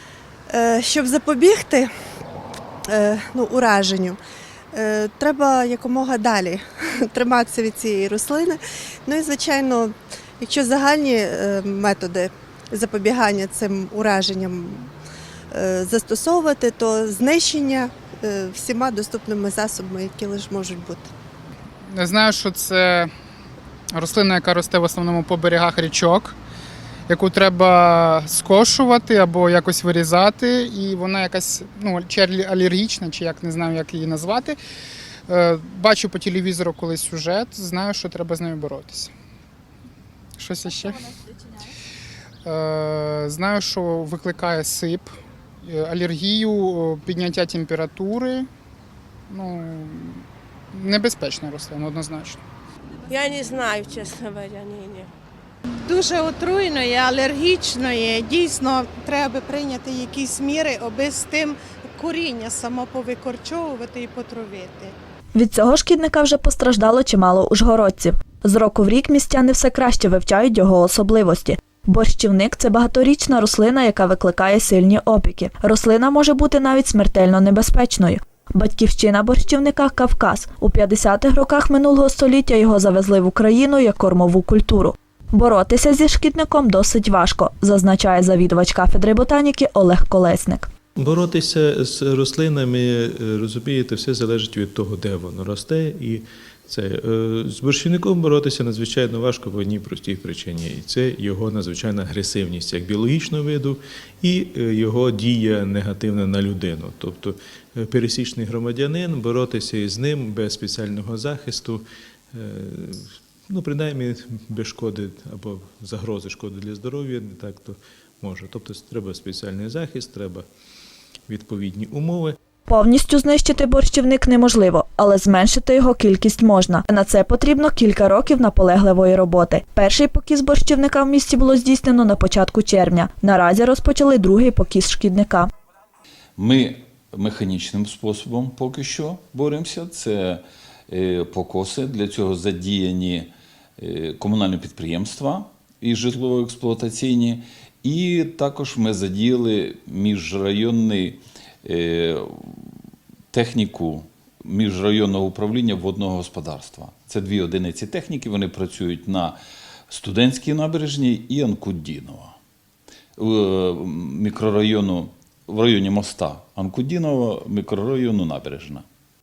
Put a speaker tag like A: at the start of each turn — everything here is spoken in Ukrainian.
A: Е, Щоб запобігти е, ну, ураженню, е, треба якомога далі триматися від цієї рослини. Ну і, звичайно, якщо загальні методи запобігання цим ураженням застосовувати, то знищення е, всіма доступними засобами, які лише можуть бути.
B: Я знаю, що це рослина, яка росте в основному по берегах річок, яку треба скошувати або якось вирізати, і вона якась ну, чи алергічна, чи як не знаю, як її назвати. Е, Бачу по телевізору колись сюжет, знаю, що треба з нею боротися. Щось іще? Е, Знаю, що викликає сип, е, алергію, підняття температури. Ну, небезпечна рослина, однозначно.
C: Я не знаю, чесно говоря, ні, ні.
D: дуже отруйної, алергічної. Дійсно, треба прийняти якісь міри, аби з тим коріння само повикорчовувати і потравити.
E: Від цього шкідника вже постраждало чимало ужгородців. З року в рік містяни все краще вивчають його особливості. Борщівник це багаторічна рослина, яка викликає сильні опіки. Рослина може бути навіть смертельно небезпечною. Батьківщина борщівника Кавказ. У 50-х роках минулого століття його завезли в Україну як кормову культуру. Боротися зі шкідником досить важко, зазначає завідувач кафедри ботаніки Олег Колесник.
F: Боротися з рослинами, е, розумієте, все залежить від того, де воно росте. І це е, з борщівником боротися надзвичайно важко по одній простій причині. І це його надзвичайна агресивність як біологічного виду і е, його дія негативна на людину. Тобто пересічний громадянин боротися із ним без спеціального захисту. Ну, принаймні, без шкоди або загрози шкоди для здоров'я не так то може. Тобто треба спеціальний захист, треба відповідні умови.
E: Повністю знищити борщівник неможливо, але зменшити його кількість можна. На це потрібно кілька років наполегливої роботи. Перший покіс борщівника в місті було здійснено на початку червня. Наразі розпочали другий покіс шкідника.
G: Ми механічним способом поки що боремося. Це е, покоси. Для цього задіяні е, комунальні підприємства і житлово-експлуатаційні. І також ми задіяли міжрайонний е, техніку міжрайонного управління водного господарства. Це дві одиниці техніки. Вони працюють на студентській набережній і Анкудінова в мікрорайону в районі моста Анкудінова, мікрорайону Набережна.